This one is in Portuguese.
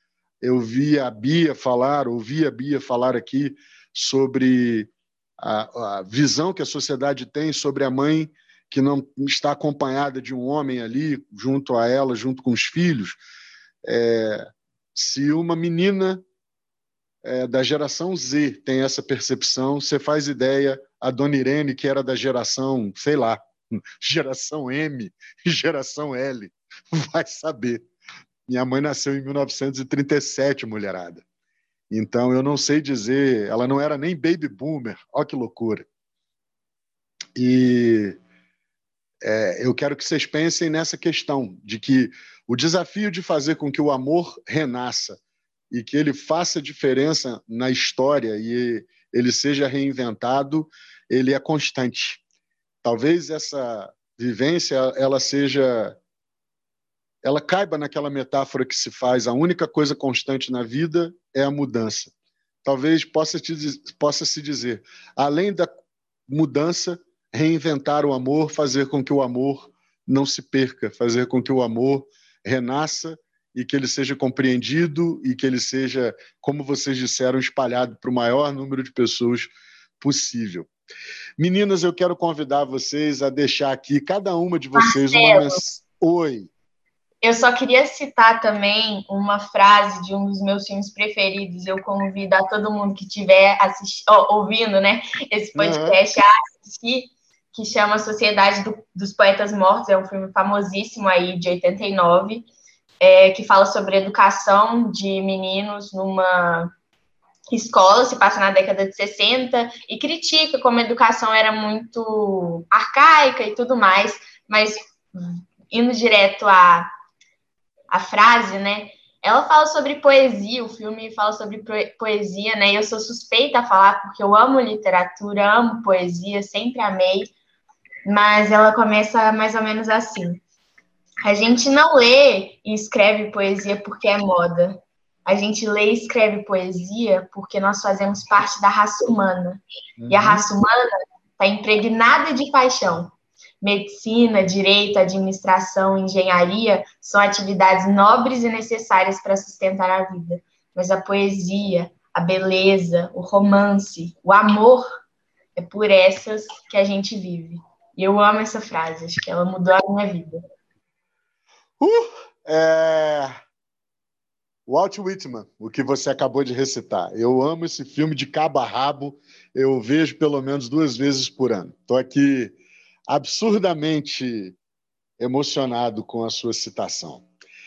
Eu vi a Bia falar, ouvi a Bia falar aqui sobre a, a visão que a sociedade tem sobre a mãe que não está acompanhada de um homem ali, junto a ela, junto com os filhos. É, se uma menina é, da geração Z tem essa percepção. Você faz ideia, a dona Irene, que era da geração, sei lá, geração M, geração L, vai saber. Minha mãe nasceu em 1937, mulherada. Então, eu não sei dizer, ela não era nem baby boomer, olha que loucura. E é, eu quero que vocês pensem nessa questão de que o desafio de fazer com que o amor renasça e que ele faça diferença na história e ele seja reinventado, ele é constante. Talvez essa vivência ela seja ela caiba naquela metáfora que se faz, a única coisa constante na vida é a mudança. Talvez possa, te, possa se dizer, além da mudança, reinventar o amor, fazer com que o amor não se perca, fazer com que o amor renasça e que ele seja compreendido e que ele seja, como vocês disseram, espalhado para o maior número de pessoas possível. Meninas, eu quero convidar vocês a deixar aqui, cada uma de vocês, Marcelo, uma mensagem. Oi. Eu só queria citar também uma frase de um dos meus filmes preferidos. Eu convido a todo mundo que estiver oh, ouvindo né, esse podcast uhum. a assistir, que chama Sociedade do, dos Poetas Mortos. É um filme famosíssimo aí, de 89 é, que fala sobre educação de meninos numa escola, se passa na década de 60, e critica como a educação era muito arcaica e tudo mais, mas indo direto à, à frase, né? Ela fala sobre poesia, o filme fala sobre poesia, né? Eu sou suspeita a falar porque eu amo literatura, amo poesia, sempre amei, mas ela começa mais ou menos assim. A gente não lê e escreve poesia porque é moda. A gente lê e escreve poesia porque nós fazemos parte da raça humana. Uhum. E a uhum. raça humana está impregnada de paixão. Medicina, direito, administração, engenharia são atividades nobres e necessárias para sustentar a vida. Mas a poesia, a beleza, o romance, o amor, é por essas que a gente vive. E eu amo essa frase, acho que ela mudou a minha vida. Uh, é... Walt Whitman, o que você acabou de recitar. Eu amo esse filme de cabo a rabo. Eu vejo pelo menos duas vezes por ano. Estou aqui absurdamente emocionado com a sua citação.